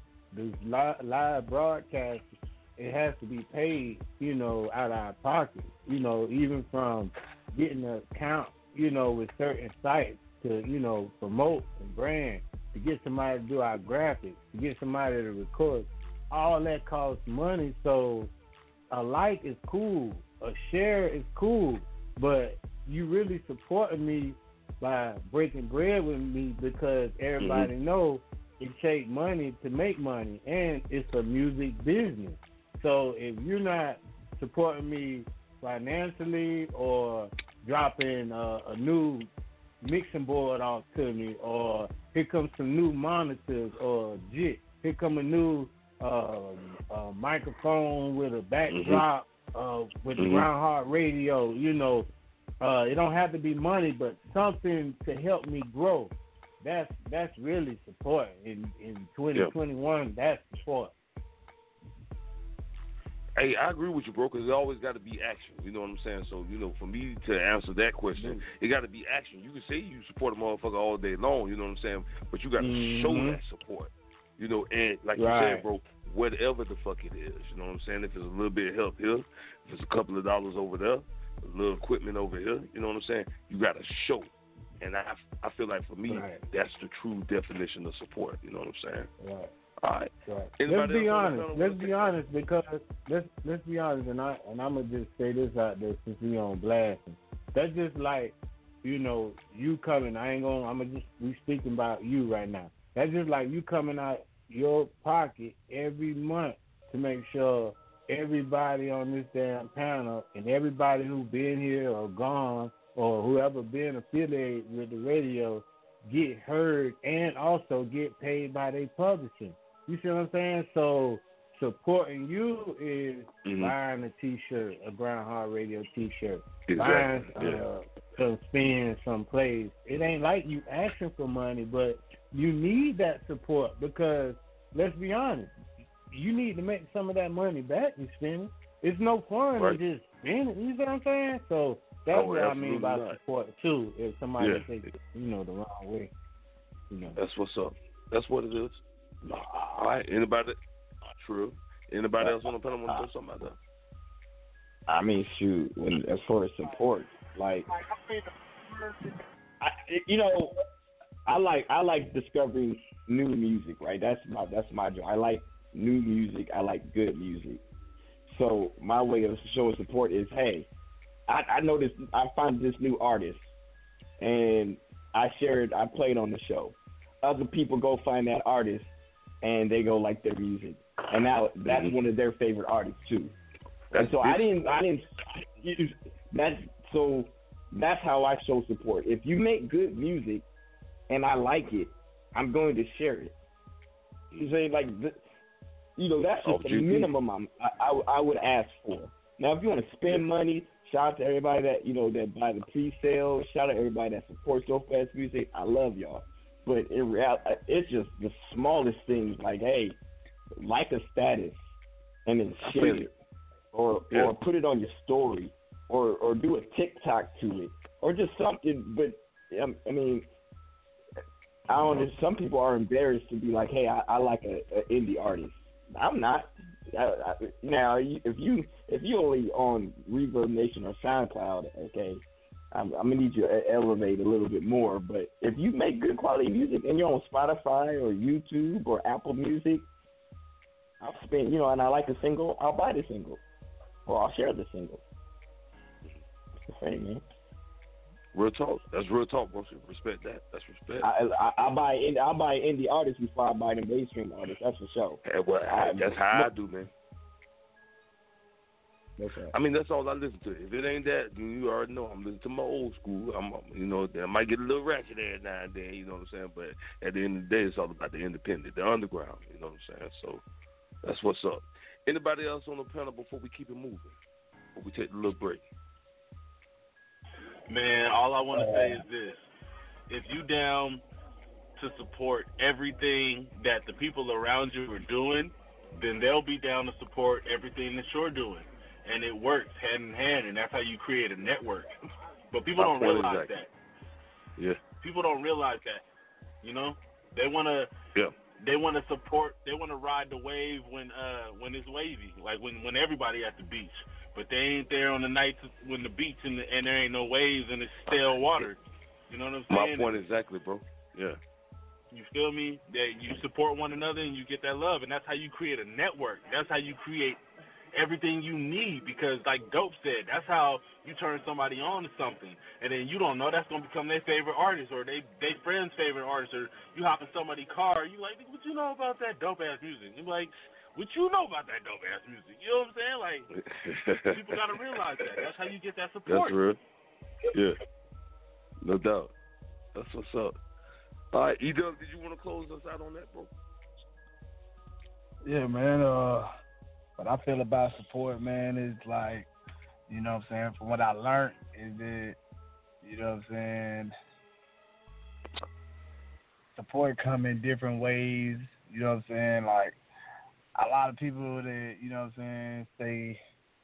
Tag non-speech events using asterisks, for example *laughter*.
the live, live broadcast. It has to be paid, you know, out of our pocket. You know, even from getting an account, you know, with certain sites to, you know, promote and brand, to get somebody to do our graphics, to get somebody to record. All that costs money. So a like is cool, a share is cool, but you really supporting me by breaking bread with me because everybody mm-hmm. know it takes money to make money, and it's a music business. So if you're not supporting me financially or dropping a, a new mixing board off to me, or here comes some new monitors, or jit, here come a new uh, uh, microphone with a backdrop uh, with Mhm. Hard Radio. You know, Uh, it don't have to be money, but something to help me grow. That's that's really support in in 2021. That's support. Hey, I agree with you, bro. Because it always got to be action. You know what I'm saying? So, you know, for me to answer that question, it got to be action. You can say you support a motherfucker all day long. You know what I'm saying? But you got to show Mhm. that support. You know, and like you Right. said, bro, whatever the fuck it is. You know what I'm saying? If it's a little bit of help here, if it's a couple of dollars over there, a little equipment over here. You know what I'm saying? You got to show. And I, I feel like for me, Right. that's the true definition of support. You know what I'm saying? Right. All right. Right. Let's be else on the honest. Let's wanna be honest because let's let's be honest, and I and I'm gonna just say this out there since we on blast. That's just like, you know, you coming. I ain't gonna. I'm gonna just we speaking about you right now. That's just like you coming out your pocket every month to make sure everybody on this damn panel and everybody who been here or gone or whoever been affiliated with the radio get heard and also get paid by their publishing. You see what I'm saying? So supporting you is Mhm. buying a T-shirt, a Grind Hard Radio T-shirt, Exactly, buying yeah. uh, some spins, some plays. It ain't like you asking for money, but you need that support because let's be honest, you need to make some of that money back you spending. It's no fun Right. to just spend it. You see what I'm saying? So that's Oh, what I mean by not. support too. If somebody Yeah. takes you know, the wrong way, you know. That's what's up. That's what it is. All right. Anybody? True. Anybody else on want to say something about that? I mean, shoot, when as far as support, like, I, you know, I like I like discovering new music, right? That's my that's my job. I like new music. I like good music. So my way of showing support is, hey, I, I know this. I find this new artist, and I shared. I played on the show. Other people go find that artist, and they go like their music, and now that's one of their favorite artists too. And so I didn't, I didn't. That's so. That's how I show support. If you make good music, and I like it, I'm going to share it. You say like, you know, that's Oh, the GP. minimum I'm, I, I I would ask for. Now, if you want to spend money, shout out to everybody that you know that buy the pre-sale. Shout out to everybody that supports So Fast Music. I love y'all. But in reality, it's just the smallest things like, hey, like a status, and then share it, or Yeah. or put it on your story, or or do a TikTok to it, or just something. But um, I mean, I don't. know, Some people are embarrassed to be like, hey, I, I like a, a indie artist. I'm not. I, I, now, if you if you only on Reverb Nation or SoundCloud, okay, I'm, I'm gonna need you to elevate a little bit more. But if you make good quality music and you're on Spotify or YouTube or Apple Music, I'll spend, you know, and I like a single, I'll buy the single, or I'll share the single. It's the same, man. Real talk. That's real talk, bro. Respect that. That's respect. I, I I buy I buy indie artists before I buy the mainstream artists. That's for sure. Hey, well, I- that's how I do, man. That's right. I mean, that's all I listen to. If it ain't that, then you already know I'm listening to my old school. I'm, you know, I might get a little ratchet every now and then. You know what I'm saying? But at the end of the day, it's all about the independent, the underground. You know what I'm saying? So that's what's up. Anybody else on the panel before we keep it moving? Before we take a little break. Man, all I want to say is this: if you down to support everything that the people around you are doing, then they'll be down to support everything that you're doing, and it works hand in hand, and that's how you create a network. But people don't realize that. Yeah. People don't realize that. You know, they want to Yeah. they want to support they want to ride the wave when uh when it's wavy like when when everybody at the beach but they ain't there on the nights when the beach and, the, and there ain't no waves and it's stale water you know what i'm saying? My point exactly, bro. Yeah. you feel me that you support one another and you get that love and that's how you create a network that's how you create everything you need because like dope said that's how you turn somebody on to something and then you don't know that's going to become their favorite artist or they they friend's favorite artist or you hop in somebody's car you like what you know about that dope ass music you like what you know about that dope ass music you know what i'm saying like *laughs* people got to realize that that's how you get that support That's real. Yeah. No doubt. That's what's up. All right, E Dub, did you want to close us out on that, bro? Yeah, man. Uh, what I feel about support, man, is like, you know what I'm saying, from what I learned, is that you know what I'm saying? Support come in different ways. You know what I'm saying? Like a lot of people that you know what I'm saying say